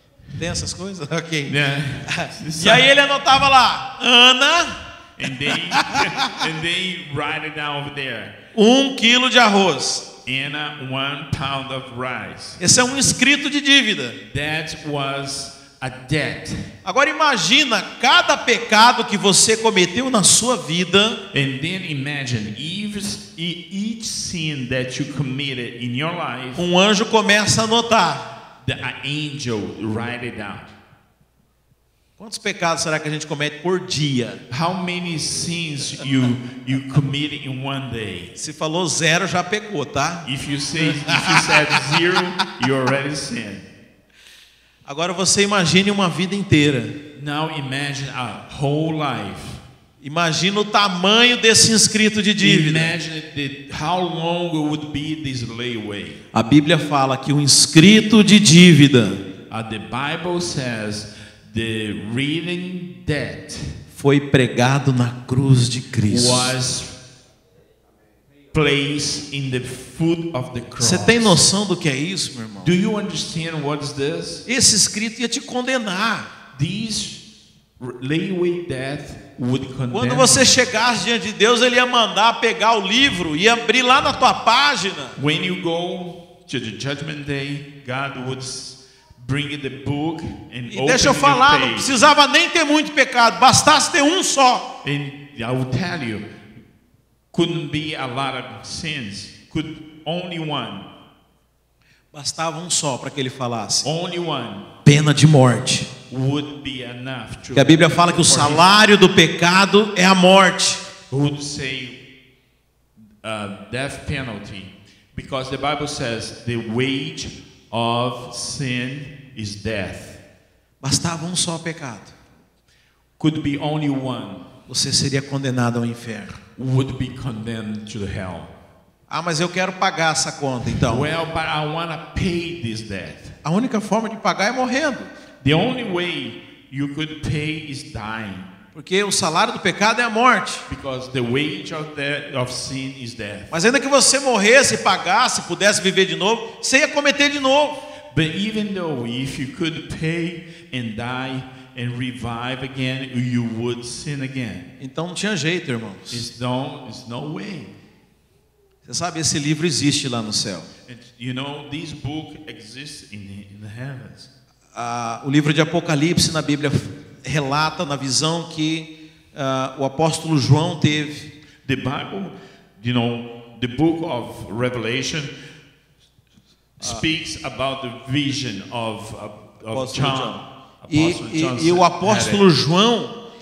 Tem essas coisas? Ok. Yeah. E aí ele anotava lá, Ana, and then and then you write it down over there. um quilo de arroz. Anna, one pound of rice. Esse é um escrito de dívida. That was a debt. Agora imagina cada pecado que você cometeu na sua vida, And then imagine each, e- each sin that you committed in your life, um anjo começa a anotar. the angel write it down. Quantos pecados será que a gente comete por dia? How many sins you you commit in one day? Se falou zero, já pecou, tá? If you say if you said zero, you already sinned. Agora você imagine uma vida inteira. Now imagine a whole life. Imagina o tamanho desse inscrito de dívida. Imagine the, how long it would be this layaway. A Bíblia fala que o inscrito de dívida Uh, the Bible says the reading debt foi pregado na cruz de Cristo. was placed in the foot of the cross. Você tem noção do que é isso, meu irmão? Do you understand what is this? Esse escrito ia te condenar. These r- layaway debt would condemn. Quando você chegasse diante de Deus, ele ia mandar pegar o livro e abrir lá na tua página. When you go to the judgment day, God would s- bring the book and E open deixa eu the falar, não page. precisava nem ter muito pecado, bastasse ter um só. And I will tell you, couldn't be a lot of sins. Could only one, Bastava um só para que ele falasse. only one Pena de morte. would be enough to. Porque a Bíblia fala que o for him. salário do pecado é a morte. would say uh, death penalty, because the Bible says the wage of sin is death. Bastava um só pecado. Could be only one Você seria condenado ao inferno. would be condemned to hell. Ah, mas eu quero pagar essa conta, então. Well, but I want to pay this death. A única forma de pagar é morrendo. The only way you could pay is dying. Porque o salário do pecado é a morte. Because the wage of, the, of sin is death. Mas ainda que você morresse, pagasse, pudesse viver de novo, você ia cometer de novo. But even though if you could pay and die and revive again, you would sin again. Então não tinha jeito, irmãos. It's no, it's no way. Você sabe, esse livro existe lá no céu. And you know, this book exists in the, in the heavens. Ah, o livro de Apocalipse na Bíblia relata na visão que ah, o apóstolo João teve. The Bible, you know, the book of Revelation speaks about the vision of, of, of Apóstolo John. John. E, Apostle e- John e o had it. apóstolo João,